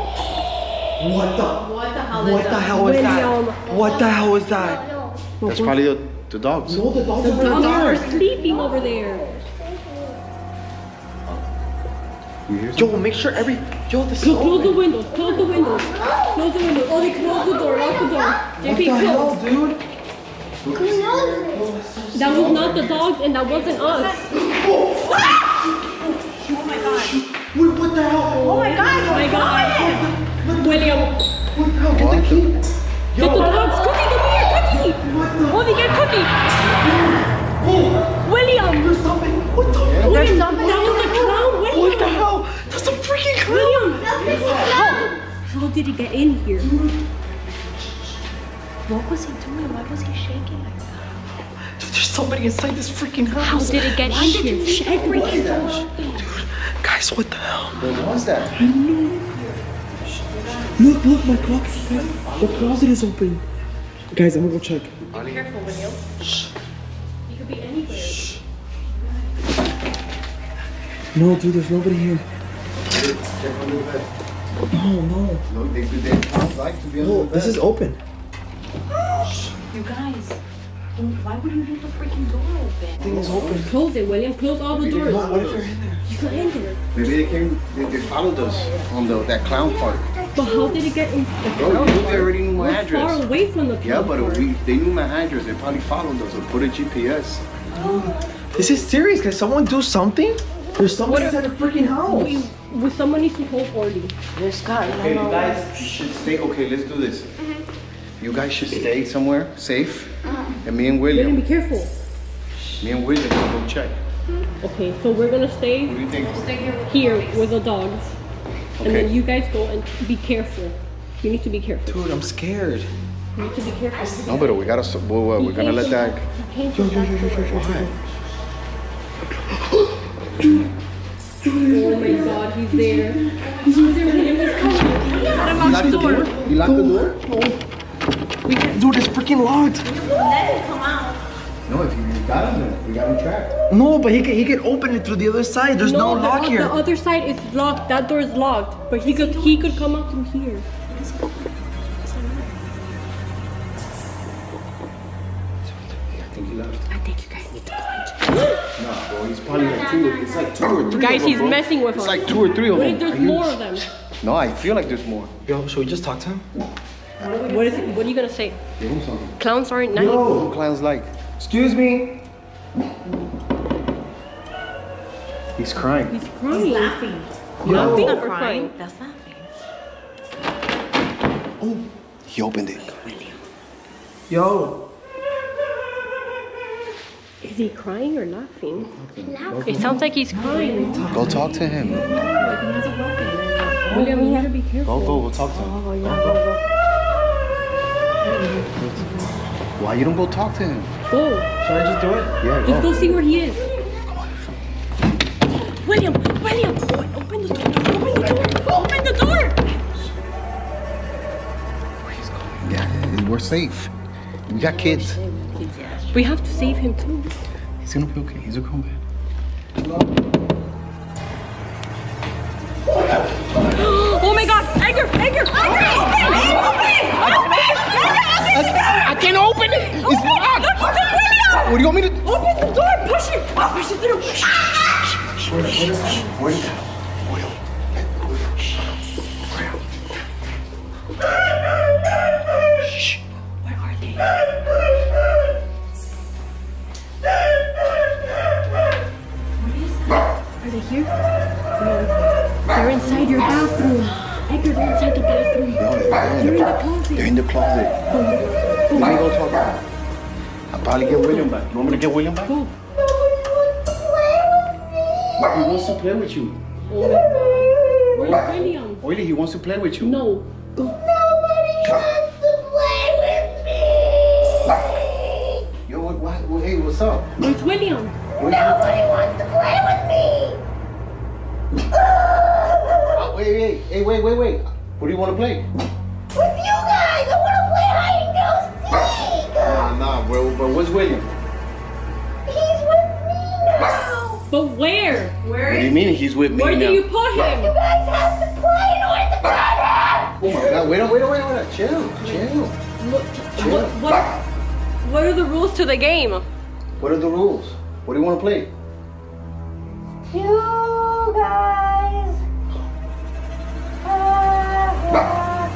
What the? What the hell is What the that? hell was William. that? What the hell was that? No. That's probably the, the dogs. No, the dogs The are dogs are sleeping over there. You hear Yo, make sure every. Yo, this is Close, close the windows. Close the windows. Close the windows. Oh, they closed the door. Lock the door. What JP, the hell, close. dude? Who knows? That was not the dogs, and that wasn't us. Oh my god. Wait, what the hell? Oh my god. Oh my God. William, What the hell? Get the key. get the Yo, dogs. Cookie, come here. Cookie. what the? Oh, they get Cookie. Oh, William. there's something. What the? William, that was a clown. What the hell? That's a freaking clown. William. How, how did it get in here? What was he doing? Why was he shaking like that? Dude, there's somebody inside this freaking house. How did it get in here? Shh, Everything's Guys, what the hell? What was that? Look, look, my closet. The closet is open. Guys, I'm gonna go check. Be careful, William. You could be anywhere. Shh. No, dude, there's nobody here. Check under the bed. No, no. No, they, they, they like to be under No, the bed. this is open. You guys. Why would you leave the freaking door open? Thing is open. Close it, William. Close all the doors. What if they're in there? You got in there. Maybe they came, they, they followed us on the that clown part. But how did it get in? Bro, you they already knew my We're address. far away from the Yeah, but court. we, they knew my address. They probably followed us or put a GPS. This is serious. Can someone do something? There's somebody inside the freaking house. We, we, someone needs to hold 40. This guy. Okay, you guys, you should stay. Okay, let's do this. Mhm. You guys should stay somewhere safe. Uh -huh. And me and William, William, be careful. me and William will go check. Okay, so we're gonna stay. What stay do you think? Stay here with here the with the dogs. And then Okay. you guys go and be careful. You need to be careful. Dude, I'm scared. You need to be careful. No, but we gotta. s- Well, well, we're gonna let that. He came from back door. Oh my god, he's there. He's there, William. He's coming. We gotta You lock locked the the door. door? You locked the door? No. Dude, it's freaking locked. No, if you you got him, then we got him trapped. No, but he can, he can open it through the other side. There's no, the, lock here. The other side is locked. That door is locked. But he could he could come out from here. I think he left. I think you guys need to go and. No, bro, he's probably like two. It's like two or three. Guys, of them, he's bro. messing with It's us. It's like two or three of What them. if there's more of them? No, I feel like there's more. Yo, should we just talk to him? What is? What are you gonna say? Clowns aren't nice. What do clowns like? Excuse me. He's crying. He's crying. Laughing. Laughing Not or crying? That's laughing. Oh, he opened it. Yo. Is he crying or laughing? It sounds like he's crying. Go talk to him. William, you gotta be careful. Go, go, go talk to him. Oh yeah, go, go. Why you don't go talk to him? Go. Should I just do it? Yeah, Just go. go see where he is. William, William, open open the door. Open the door. Open the door. Yeah, we're safe. We got kids. We have to save him too. He's gonna be okay. He's a grown man. It, push it through. Where? Where are they? Are they here? No. They're inside your bathroom. Edgar, they're inside the bathroom. No, they're in the closet. They're in the closet. Let me go talk to them. I'll probably get William back. You want me to get William back? Go. He wants to play with you. Where's William? Oily, he wants to play with you. No. Go. Nobody wants to play with me. Yo, what, what, hey, what's up? Where's William? Nobody wants to play with me. Uh, wait, wait, hey, wait, wait, wait. What do you want to play? With you guys, I want to play hide and go seek. Nah, nah, bro. But where's William? But where? Where What do you mean he's with me Where now? did you put You him? guys have to play in order to get him. Oh my God! Wait, wait, wait, wait, wait! Chill, chill. What, what, what, what are the rules to the game? What are the rules? What do you want to play? You guys. have